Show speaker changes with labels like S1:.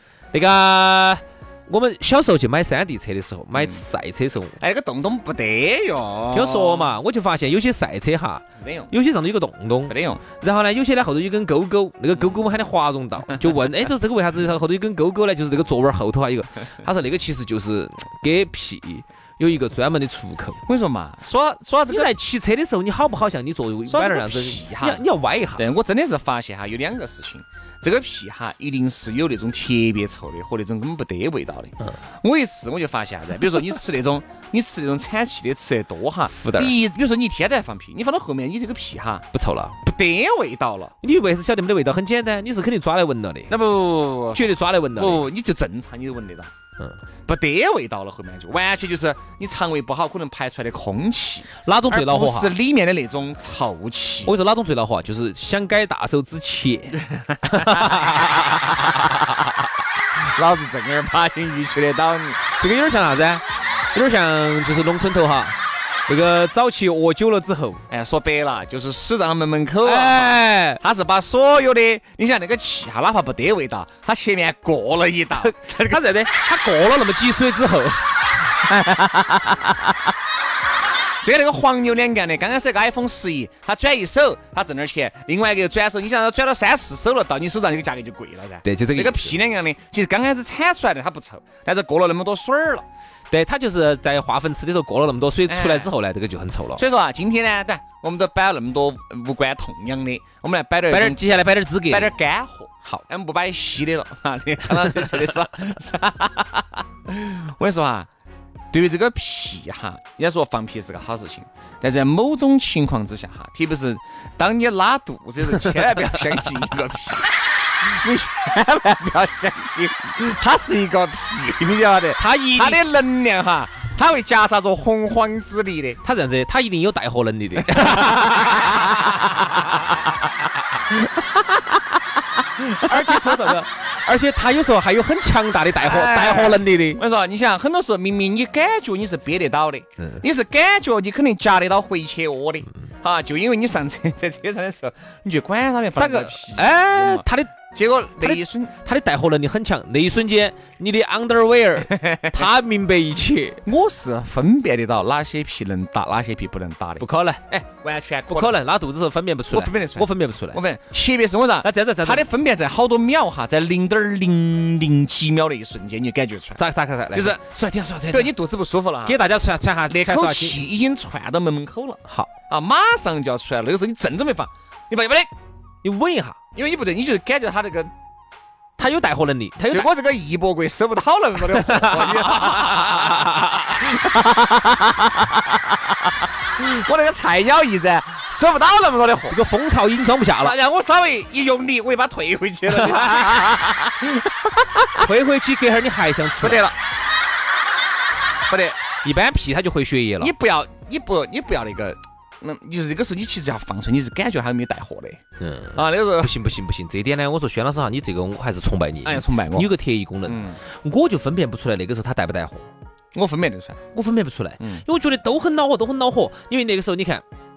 S1: 那个我们小时候去买山地车的时候，买赛车的时候，
S2: 哎，那个洞洞不得用。
S1: 听我说，嘛，我就发现有些赛车哈，
S2: 没得用，
S1: 有些上头有个洞洞
S2: 没，得用。
S1: 然后呢，有些呢后头有根钩钩，那个钩钩我们喊的华容 道，就问，哎，说这个为啥子后头有根钩钩呢？就是那个座位儿后头还啊 有一个，他说那个其实就是给屁有一个专门的出口。
S2: 我跟你说嘛，说说这
S1: 你
S2: 个，
S1: 在骑车的时候，你好不好像你坐
S2: 说
S1: 歪
S2: 这
S1: 那
S2: 个
S1: 儿样子？
S2: 屁
S1: 啊你
S2: 哈
S1: 要你要歪一下。
S2: 对我真的是发现哈，有两个事情，这个屁哈，一定是有那种特别臭的和那种根本不得味道的。
S1: 嗯
S2: 我一吃我就发现啥子，比如说你吃那种，你吃那种产气的吃得多哈
S1: 负担，儿
S2: 你一比如说你一天在放屁，你放到后面你这个屁哈
S1: 不臭了。
S2: 不得味道了。
S1: 你为啥子晓得没得味道？很简单，你是肯定抓来闻了的，
S2: 那不哦不不
S1: 绝对抓来闻了的。
S2: 不，你就正常，你就闻得到。
S1: 嗯
S2: 嗯，不得味道了，后面就完全就是你肠胃不好，可能排出来的空气，
S1: 哪种最恼火
S2: 而不
S1: 哈？
S2: 是里面的那种臭气。
S1: 我跟你说哪种最恼火啊？就是想改大手之 前，
S2: 老子正儿八经预期得到你。
S1: 这个有点像啥子啊？有点像就是农村头哈，那个早期饿久了之后，
S2: 哎，说白了就是死在他们门口啊。
S1: 哎，
S2: 他是把所有的，你想那个气啊哈，哪怕不得味道，他前面过了一道，
S1: 他啥子？他过了那么几水之后，
S2: 这个那个黄牛两杆的，刚开始那个 iPhone 十一，他转一手，他挣点钱，另外一个转手，你想他转到三四手了，到你手上这个价格就贵了噻。
S1: 对就这个
S2: 那个
S1: 意思
S2: 屁两样的，其实刚开始产出来的它不臭，但是过了那么多水儿了。
S1: 对他就是在化粪池里头过了那么多水出来之后呢，这个就很臭了。
S2: 所以说啊，今天呢，对，我们都摆了那么多无关痛痒的，我们来摆点
S1: 摆点儿，接下来摆点儿资格，
S2: 摆点儿干货。
S1: 好
S2: 哎，我们不摆稀的了 哈。你看到这这的是， 我跟你说啊，对于这个屁哈，人家说放屁是个好事情，但在某种情况之下哈，特别是当你拉肚子的时候，千万不要相信一个屁。 你千万不要相信，它是一个屁，你晓得？
S1: 他一
S2: 它
S1: 定
S2: 的能量哈，它会夹杂着洪荒之力的。
S1: 他这样子的，他一定有带货能力的。 而且他啥子？而且他有时候还有很强大的带货
S2: 哎
S1: 带货能力的
S2: 我。跟你说，你想，很多时候明明你感觉你是憋得到的，
S1: 嗯
S2: 你是感觉你肯定夹得到回切窝的，啊，就因为你上车在车上的时候，你就管他的，
S1: 那
S2: 放
S1: 个
S2: 屁，
S1: 哎
S2: 嘛，
S1: 他的
S2: 结果
S1: 他
S2: 那
S1: 的
S2: 一瞬，
S1: 他的带货能力很强，那一瞬间你的 underwear 他明白一切，
S2: 我是分辨得到哪些屁能打，哪些屁不能打的
S1: 不，可能，
S2: 哎，完全不
S1: 不可，能，拉肚子的时候分辨不出来，
S2: 我分辨得出来
S1: 我分辨不出来
S2: 我。们特别是我啥
S1: 那，这样子，这样子
S2: 它的分辨在好多秒哈，在零点零零几秒的一瞬间，你就感觉出来，
S1: 咋咋咋咋，来
S2: 就是
S1: 出来听说来听
S2: 比如
S1: 说，
S2: 你肚子不舒服了哈，
S1: 给大家传传下
S2: 那
S1: 传
S2: 口
S1: 下
S2: 气已经窜到门门口了。
S1: 好，
S2: 啊，马上就要出来了。有时候你正准备放，你放不得，
S1: 你稳一下，
S2: 因为你不对，你就感觉他那个，
S1: 他有带货能力，他有
S2: 就
S1: 带
S2: 哎我这个一博贵收不到那么多的货。 你我那个菜鸟驿站收不到那么多的货
S1: 这。个蜂巢已经装不下了，
S2: 然后我稍微一用力，我又把它退回去了，
S1: 推回去隔会儿你还想出
S2: 不，得了， 不得。
S1: 一般屁它就回血液了
S2: 你。不要，你不，你不要那个，嗯，你就是这个时候你其实要放出，你是感觉还有没有带货的
S1: 嗯，
S2: 啊？那个时候
S1: 不行不行不行，这一点呢，我说轩老师哈，啊你这个我还是崇拜你，
S2: 哎崇拜嗯我
S1: 你有个特异功能，我就分辨不出来那个时候他带不带货，
S2: 我分辨得出来，
S1: 我分辨不出来，
S2: 嗯
S1: 因为我觉得都很恼火，都很恼火，因为那个时候你看。